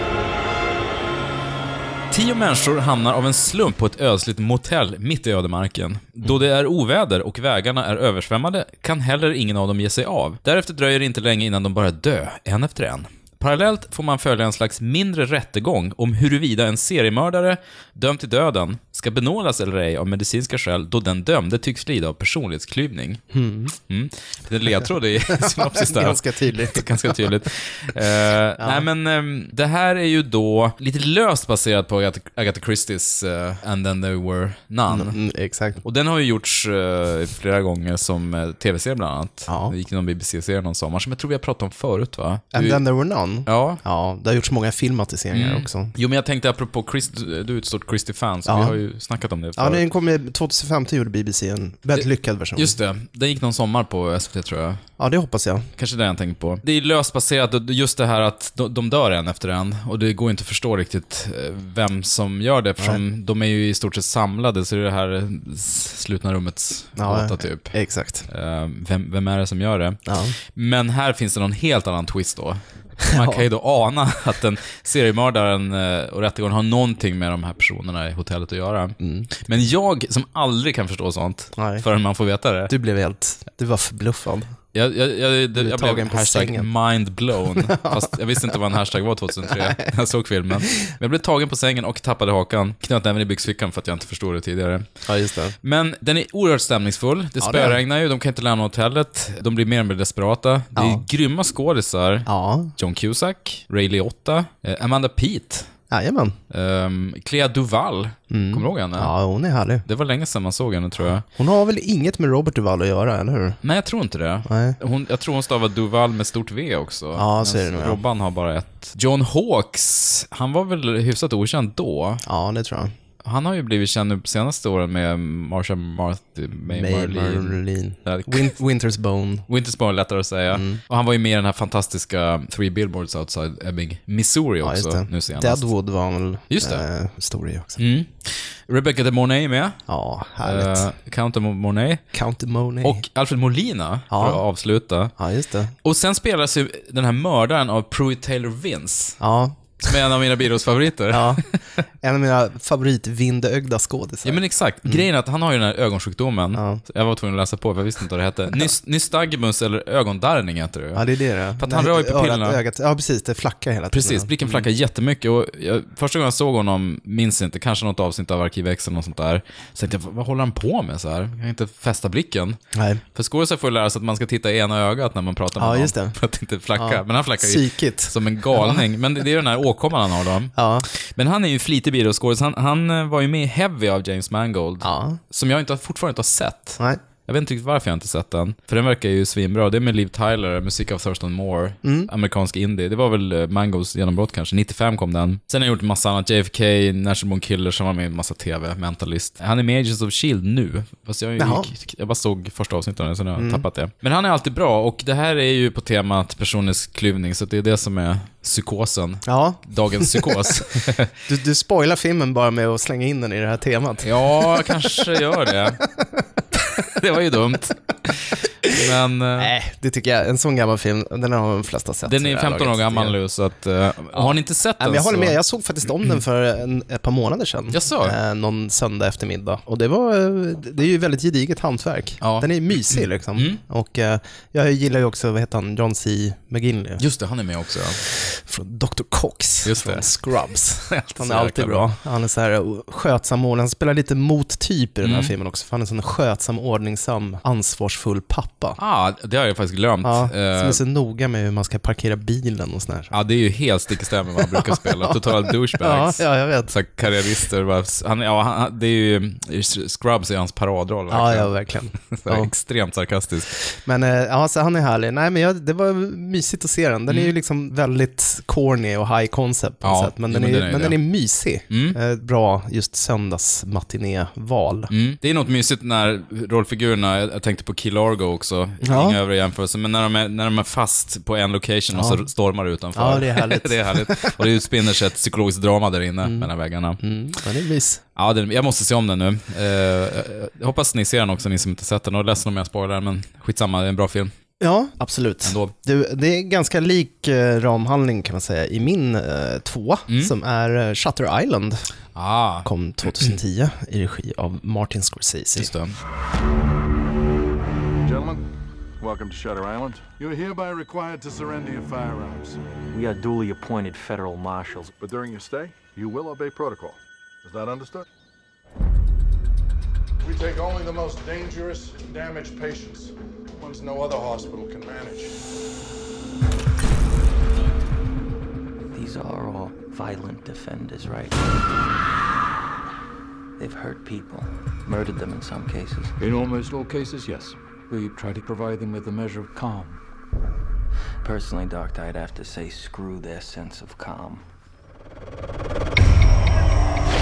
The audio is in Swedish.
Tio människor hamnar av en slump på ett ödsligt motell mitt i ödemarken. Då det är oväder och vägarna är översvämmade kan heller ingen av dem ge sig av. Därefter dröjer det inte länge innan de börjar dö, en efter en. Parallellt får man följa en slags mindre rättegång om huruvida en seriemördare, dömd till döden, ska benådas eller ej av medicinska skäl då den dömde tycks lida av personlighetsklyvning. Mm. Mm. Det är en ledtråd i synopsis där. Ganska tydligt. Ganska tydligt. Eh, Nej, men ehm, det här är ju då lite löst baserat på Agatha, Agatha Christies eh, And then there were none. Mm. exakt. Och den har ju gjorts eh, flera gånger som eh, tv-serie bland annat. Det gick någon BBC-serie någon sommar som jag tror vi har pratat om förut, va? And Du- then there were none. Ja. ja. Det har gjorts många filmatiseringar Mm. också. Jo, men jag tänkte apropå Chris, du du är ett stort Christie-fan, så Ja. vi har ju snackat om det Ja, förut. den kom i 2015 gjorde BBC en väldigt lyckad version. Just det, den gick någon sommar på SVT tror jag. Ja, det hoppas jag. Kanske det jag tänkt på. Det är löst baserat, och just det här att de, de dör en efter en och det går inte att förstå riktigt eh, vem som gör det eftersom de är ju i stort sett samlade så det är det här eh, s- slutna rummets Ja, gåta typ. Exakt. vem, vem är det som gör det? Men här finns det någon helt annan twist då. Man kan ju då ana att den seriemördaren eh, och rättegången har någonting med de här personerna i hotellet att göra. Men jag som aldrig kan förstå sånt förrän man får veta det. Du blev helt... Du var förbluffad. Jag, jag, jag, det, är jag tagen blev på hashtag sängen. mindblown. Fast jag visste inte vad en hashtag var 2003 när jag såg filmen. Men jag blev tagen på sängen och tappade hakan. Knöt även i byxfickan för att jag inte förstod det tidigare. Ja, just det. Men den är oerhört stämningsfull. Det Ja, det är den. spöregnar ju, de kan inte lämna hotellet. De blir mer och mer desperata. Det är Ja. grymma skådisar. John Cusack, Ray Liotta, eh, Amanda Peet. Jajamän. Um, Clea Duval. Kommer du ihåg henne? Mm. Ja, hon är härlig. Det var länge sedan man såg henne tror jag. Hon har väl inget med Robert Duvall att göra, eller hur? Nej, jag tror inte det. Nej. Hon, jag tror hon stavar Duval med stort V också. Ja, så är det Medan nog, ja. Robban har bara ett. John Hawks, han var väl hyfsat okänd då? Ja, det tror jag. Han har ju blivit känd nu på senaste åren med Marsha Marthy, May, May Marlene. Marlene. Win- Winter's Bone. Winter's Bone, lättare att säga. Mm. Och han var ju med i den här fantastiska Three Billboards Outside Ebbing, Missouri Ja, också, just det. Alltså, nu senast. Deadwood var han väl Just det. eh, stor i också. Mm. Rebecca de Mornay är med. Ja, härligt. Count de Mornay. Count de Mornay. Eh, Och Alfred Molina, för att avsluta. Ja, just det. Och sen spelas ju den här mördaren av Pruitt Taylor Vince. Ja. Som är en av mina birollsfavoriter. Ja. En av mina favoritvindögda skådisar. Ja men exakt. Mm. Grejen är att han har ju den här ögonsjukdomen. Så Jag var tvungen att läsa på för jag visste inte vad det hette. Nys- Nystagmus eller ögondarrning heter det ju. Ja, det är det. det. För att han När rör ju på örat- pillerna. Ögat, ja, precis. Mm. Det flackar hela tiden. Precis, blicken flackar jättemycket. Och jag, första gången jag såg honom, minns inte, kanske något avsnitt av Arkiv X eller något sånt där. Så tänkte jag, "Vad- vad håller han på med så här? Jag kan inte fästa blicken. Nej. För skådisar får ju lära sig att man ska titta i ena ögat när man pratar med Ja, någon. just det. För att inte flacka. Ja. Men han flackar ju Psykigt. som en galning. Men det det är den här åkomman han har då. Men han är ju flitig biroskådis. Han, han eh, var ju med i Heavy av James Mangold. Som jag inte, fortfarande inte har sett. Jag vet inte riktigt varför jag inte sett den. För den verkar ju svinbra. Det är med Liv Tyler, musik av Thurston Moore, Mm. amerikansk indie. Det var väl eh, Mangos genombrott kanske. 95 kom den. Sen har jag gjort massa annat. JFK, National Born Killer, som var med i massa TV, Mentalist. Han är med i Agents of Shield nu. Fast jag, Jaha. gick, jag bara såg första avsnittet av den, så nu har jag Mm. tappat det. Men han är alltid bra och det här är ju på temat personens klyvning, så det är det som är psykosen. Ja. Dagens psykos. Du, du spoilar filmen bara med att slänga in den i det här temat. Ja, jag kanske gör det. Det var ju dumt. Men... eh, Nej, det tycker jag. En sån gammal film, den har de flesta sett. Den i är det ju här 15 år laget. gammal Det- nu, så att... eh, Har ni inte sett Nej, den men jag håller så... med, jag såg faktiskt om den för en, ett par månader sedan. Jag såg. Eh, någon söndag eftermiddag. Och det, var, eh, det är ju väldigt gediget hantverk. Den är Mm. mysig liksom. Och eh, jag gillar ju också, vad heter han, John C. McGinley. Just det, han är med också. Från Dr. Cox. Just det. Scrubs. Han är så alltid jäkla bra. Han är så här oh, skötsam och han spelar lite mot typ i den här Mm. filmen också. För han är en sån skötsam, ordningsam, ansvarsfull pappa. Ja, ah, det har jag faktiskt glömt. Ja, Eh, som är så noga med hur man ska parkera bilen och sådär. Ja, det är ju helt stick i stäv med vad han brukar spela. Totala douchebags. Ja, ja, jag vet. Så här, karriärister. bara- Han, ja, han, det är ju, Scrubs är hans paradroll. Ja, ja, verkligen. Så här, Ja. Extremt sarkastisk. Men eh, ja, så han är härlig. Nej, men jag, det var mysigt att se den. Den är ju liksom väldigt corny och high concept på något Mm. Ja, sätt. Men, jo, den, men är, den är men det. den är mysig. Eh, bra just söndagsmatinéval. Mm. Det är något mysigt när rollfigurerna, jag jag tänkte på Kill Argo också, Ja. inga övriga jämförelser, men när de, är, när de är fast på en location och Ja. så stormar det utanför. Ja, det är härligt. Mm. det är härligt. Och det utspinner sig ett psykologiskt drama där inne mellan väggarna. Ja, det är mys. Ja, den, jag måste se om den nu. Eh, jag- jag hoppas ni ser den också, ni som inte sett den. Och är ledsen om jag spoilar, men skitsamma, det är en bra film. Ja, absolut. Du, det är ganska lik eh, ramhandling kan man säga i min eh, tvåa, Mm. som är eh, Shutter Island. Ah. Kom 2010 i regi av Martin Scorsese. Just det. Gentlemen, welcome to Shutter Island. You are hereby required to surrender your firearms. We are duly appointed federal marshals. But during your stay, you will obey protocol. Is that understood? We take only the most dangerous and damaged patients, ones no other hospital can manage. These are all violent offenders, right? They've hurt people, murdered them in some cases. In almost all cases, yes. We try to provide them with a measure of calm. Personally, Doctor, I'd have to say screw their sense of calm.